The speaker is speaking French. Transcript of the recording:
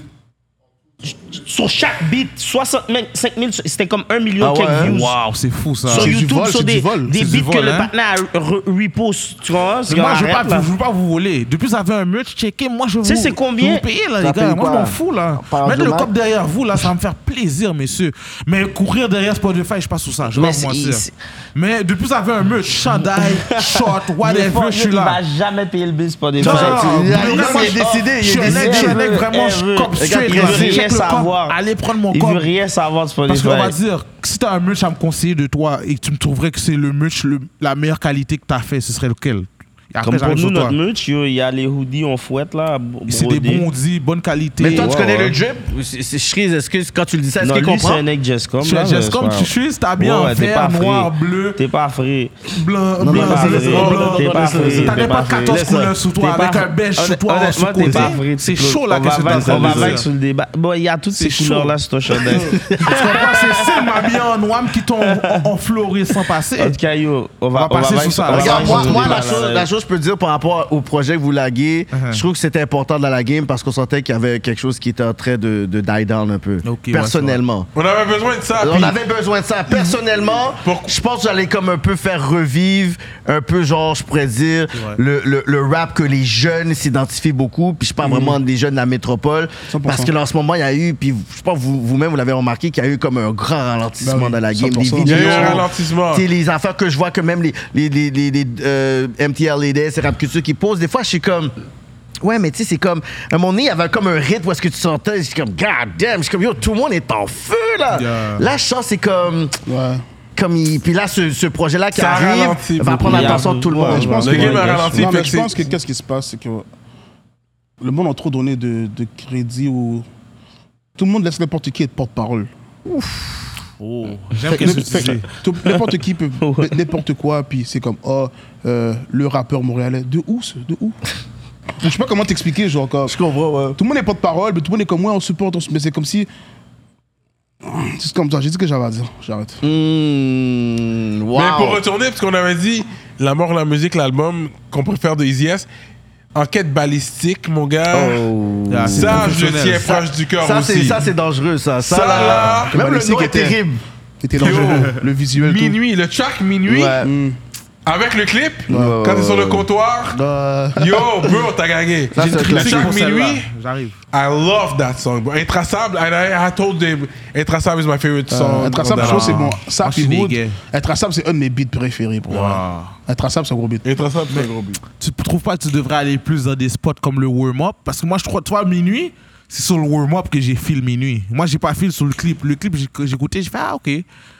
Sur chaque beat, 65 000, c'était comme 1 million Ah ouais, hein? quelques views. Waouh, c'est fou ça. Sur C'est du YouTube, vol, sur c'est des, du vol. des C'est du beats que vol, le hein? partenaire re- repost, tu vois hein? c'est Moi, comme je veux arrête, pas, là. vous- je veux pas vous voler. Depuis, ça fait un mute, checker. Moi, je vous. sais, c'est combien Je vous payer, là, T'as les payé gars. Moi, quoi? je m'en fous, là. Par Mettre le Audiomack? cop derrière vous, là, ça va me faire plaisir, messieurs. Mais courir derrière Spotify, je passe sur ça. Je vais Mais pas vous c'est- mentir. c'est- Mais depuis, ça fait un mute, chandail, short, Il est fort, whatever, je suis il va là. jamais payer le bill Spotify. Non, Non, non, il a- mais non, moi, il est je- décidé, il Je suis est un décidé. mec, je suis un mec Elle vraiment veut- cop Regarde, straight. il là. veut rien Check le cop, savoir. Allez prendre mon Il cop. veut rien savoir de Parce Spotify. qu'on va dire, si t'as un mulch à me conseiller de toi et que tu me trouverais que c'est le mulch le- la meilleure qualité que t'as fait, ce serait lequel Et après, Comme pour j'arrive nous, sur toi. notre merch, yo, il y a les hoodies en fouette là. C'est des brodés. bons dits, bonne qualité. Mais toi, tu Ouais, connais ouais. le drip? C'est- c'est- Cherise, est-ce que quand tu le dis ça, est-ce Non, qu'il lui, c'est comprend? un mec Jescom. Tu là, es mais juste comme c'est tu pas- suis, t'as bien Ouais, ouais, t'es vert, pas noir, frais. bleu, T'es pas frais. blanc, T'es blanc, pas bleu, frais. blanc. T'es pas frais. T'as même T'es pas frais. 14 Laisse couleurs ça. sous toi, T'es avec pas- un beige sous honnêtement, toi, sous t'es pas côté. frais, C'est tu peux- chaud, là, on que va c'est vague- dans On va ça. vague sur le débat. Bon, il y a toutes ces C'est chaud. couleurs là sur ton chandail. Parce qu'on pense que c'est ma vie en noir qui t'ont en- en fleuri sans passer. En tout cas, yo, on On va va on va passer vague sous ça. on va Regarde, vague moi, sur le moi, débat, la, là, chose, là. la chose, je peux dire par rapport au projet que vous laguez, Uh-huh. je trouve que c'était important dans la game parce qu'on sentait qu'il y avait quelque chose qui était en train de, de die down un peu. Ok, ouais, personnellement. On avait besoin de ça. on puis- avait besoin de ça. Personnellement, Pourquoi- je pense que j'allais comme un peu faire revivre, un peu genre, je pourrais dire, vrai. le, le- le rap que les jeunes s'identifient beaucoup. Puis je parle vraiment des jeunes de la métropole. 100%. Parce que là, en ce moment, il y a eu, puis je pense que vous- vous-même, vous, l'avez remarqué, qu'il y a eu comme un grand ralentissement Ben oui, dans la game. Des 100%. vidéos. Il y a eu un ralentissement. Tu sais, les affaires que je vois que même les, les, les, les, les, euh, MTLA, Holiday, c'est Rap Culture qui pose. Des fois, je suis comme. Ouais, mais tu sais, c'est comme. À mon nez, il y avait comme un rythme où est-ce que tu sentais. Je suis comme, God damn. Je suis comme, yo, tout le monde est en feu, là. Yeah. Là, je sens, c'est comme. Ouais. comme il, puis là, ce, ce projet-là qui Ça arrive ralentit va prendre beaucoup. l'attention de tout le Ouais, monde. je pense Le que, game a ouais, ralenti, non, fait mais que je c'est- pense que qu'est-ce qui se passe, c'est que le monde a trop donné de, de crédit ou tout le monde laisse n'importe qui être porte-parole. J'aime Fait- qu'est-ce que fait- tu dis. tout- N'importe qui peut n'importe quoi, puis c'est comme oh euh, le rappeur montréalais. De où ce De où Je sais pas comment t'expliquer, genre comme Je comprends, ouais. tout le monde est porte-parole, mais tout le monde est comme moi, on supporte, on se- mais c'est comme si c'est comme ça. J'ai dit ce que j'avais à dire. J'arrête. Mmh, wow. Mais pour retourner, parce qu'on avait dit La mort, la musique, l'album qu'on préfère de Easy S, Enquête balistique, mon gars. Oh. Ah, c'est Ça, je le professionnel. tiens Ça- proche du cœur Ça, c'est, aussi. ça, c'est dangereux, ça. Ça, Ça, là, là, même le Ballistique nom est était- terrible. C'était dangereux. Le visuel. tout. Minuit, le track Minuit, Ouais. Mm. avec le clip, ouais, quand ouais, t'es sur le ouais. comptoir, Euh, yo, bro, t'as gagné. Ça, J'ai une c'est classique Le critique track pour celle-là. Minuit, J'arrive. I love that song, bro. Intraçable, and I, I told them, Intraçable is my favorite Euh, song. Intraçable, on je the trouve que c'est album. bon. Ça, Moi, je puis suis Wood. dégueu. Intraçable, c'est un de mes beats préférés pour moi. Intraçable, c'est un gros beat. Intraçable, c'est un gros beat. Tu trouves pas que tu devrais aller plus dans des spots comme le warm-up Parce que moi, je crois, toi, minuit, c'est sur le warm-up que j'ai fil minuit. Moi, j'ai pas fil sur le clip. Le clip, j'ai- que j'écoutais, j'ai fait, ah, ok.